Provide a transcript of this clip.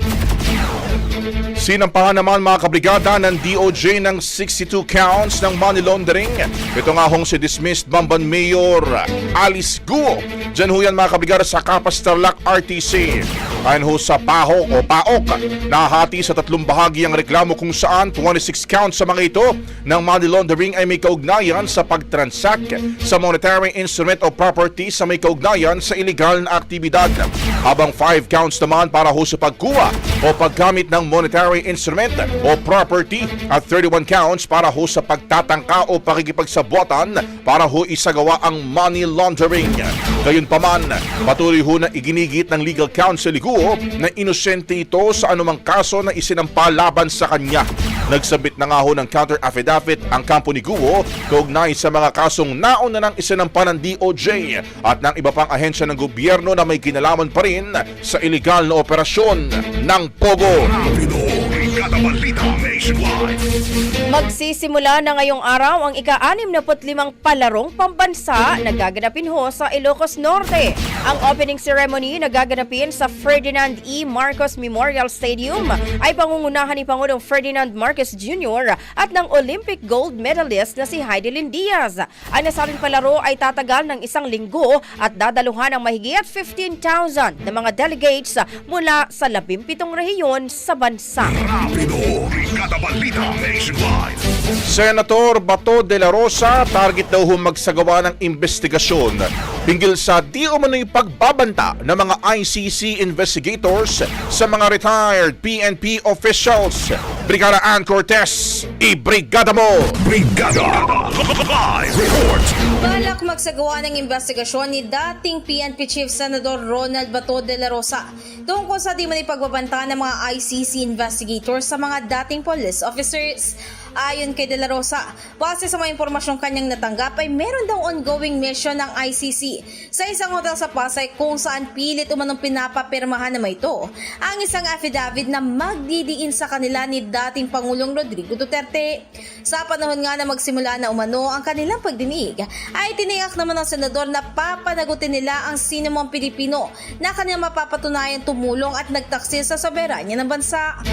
Sinampahan naman mga kabrigada ng DOJ ng 62 counts ng money laundering. Ito nga hong si dismissed Bamban Mayor Alice Guo. Diyan ho yan mga kabrigada sa Kapas Tarlac RTC. Ayon ho sa PAHOK o PAOK, nahati sa tatlong bahagi ang reklamo kung saan 26 counts sa mga ito ng money laundering ay may kaugnayan sa pagtransact sa monetary instrument o property sa may kaugnayan sa illegal na aktibidad. Habang 5 counts naman para ho sa pagkuha o paggamit ng monetary instrument o property at 31 counts para ho sa pagtatangka o pakikipagsabuatan para ho isagawa ang money laundering. Gayunpaman, patuloy ho na iginigit ng legal counsel ni Guo na inosente ito sa anumang kaso na isinampa laban sa kanya. Nagsabit na nga ho ng counter affidavit ang kampo ni Guo kaugnay sa mga kasong nauna ng isinampa ng DOJ at ng iba pang ahensya ng gobyerno na may kinalaman pa rin sa iligal na operasyon ng Pogo. Rapido, Brigada Balita Nationwide. Magsisimula na ngayong araw ang ika-65 palarong pambansa na gaganapin ho sa Ilocos Norte. Ang opening ceremony na gaganapin sa Ferdinand E. Marcos Memorial Stadium ay pangungunahan ni Pangulong Ferdinand Marcos Jr. at ng Olympic gold medalist na si Heidelin Diaz. Ang nasabing palaro ay tatagal ng isang linggo at dadaluhan ng mahigit 15,000 na mga delegates mula sa 17 rehiyon sa bansa. Rapido, Brigada Balita Nationwide. Senator Bato de la Rosa target daw ho magsagawa ng investigasyon hinggil sa di umano'y pagbabanta ng mga ICC investigators sa mga retired PNP officials. Brigada Ann Cortez, i-brigada mo! Brigada Live Report. Balak magsagawa ng investigasyon ni dating PNP Chief Senador Ronald Bato de la Rosa tungkol sa di man ipagbabanta ng mga ICC investigators sa mga dating police officers. Ayon kay De La Rosa, base sa mga impormasyong kanyang natanggap ay meron daw ongoing mission ng ICC sa isang hotel sa Pasay kung saan pilit umanong pinapapirmahan na ito ang isang affidavit na magdidiin sa kanila ni dating Pangulong Rodrigo Duterte. Sa panahon nga na magsimula na umano ang kanilang pagdinig, ay tiniyak naman ng senador na papanagutin nila ang sinumang Pilipino na kanilang mapapatunayan tumulong at nagtaksil sa soberanya ng bansa.